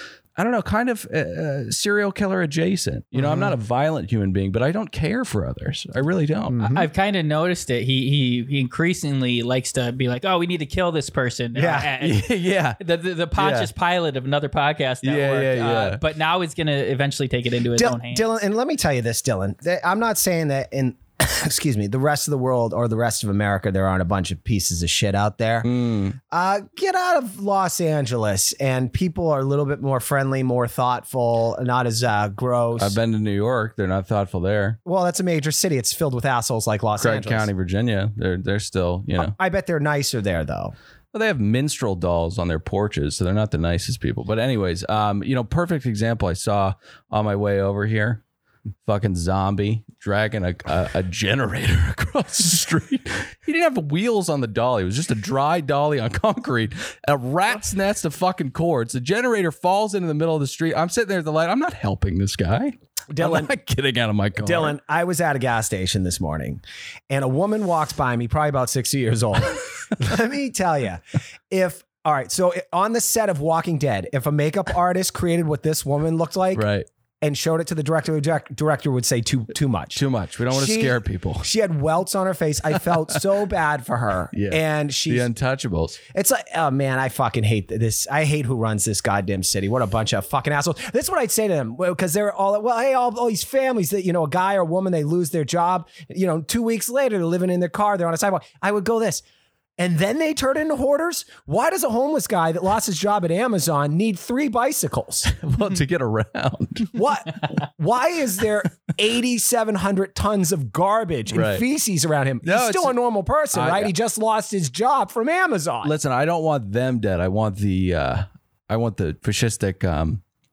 I don't know, kind of uh, uh, serial killer adjacent. You know, I'm not a violent human being, but I don't care for others. I really don't. I- I've kind of noticed it. He, he he increasingly likes to be like, "Oh, we need to kill this person." uh, Yeah. and- yeah. the the, the Pontius Pilate of another podcast Yeah, network. yeah, yeah. Uh, but now he's gonna eventually take it into his Dil- own hands. Dylan, and let me tell you this, Dylan. that- I'm not saying that in, excuse me, the rest of the world or the rest of America, there aren't a bunch of pieces of shit out there. Hmm. Uh, get out of Los Angeles, and people are a little bit more friendly, more thoughtful, not as uh, gross. I've been to New York. They're not thoughtful there. well, that's a major city. It's filled with assholes like Los Craig Angeles. County, Virginia. They're they're still, you know. I bet they're nicer there, though. Well, they have minstrel dolls on their porches, so they're not the nicest people. But anyways, um, you know, perfect example I saw on my way over here. Fucking zombie dragging a, a, a generator across the street. He didn't have wheels on the dolly. It was just a dry dolly on concrete. A rat's nest of fucking cords. The generator falls into the middle of the street. I'm sitting there at the light. I'm not helping this guy. Dylan- I'm not getting out of my car. Dylan, I was at a gas station this morning and a woman walks by me, probably about 60 years old. Let me tell you, if, all right, so on the set of Walking Dead, if a makeup artist created what this woman looked like, Right. and showed it to the director, the direct- director would say too too much. Too much. We don't want to She- scare people. She had welts on her face. I felt so bad for her. Yeah. And The she's Untouchables. it's like, oh man, I fucking hate this. I hate who runs this goddamn city. What a bunch of fucking assholes. This is what I'd say to them because they're all well, hey, all, all these families that you know, a guy or woman, they lose their job. You know, two weeks later, they're living in their car. They're on a sidewalk. I would go this. And then they turn into hoarders. Why does a homeless guy that lost his job at Amazon need three bicycles? Well, to get around. What? Why is there 8,700 tons of garbage and Right. feces around him? No, He's still it's- a normal person, I- right? he just lost his job from Amazon. Listen, I don't want them dead. I want the uh I want the fascistic um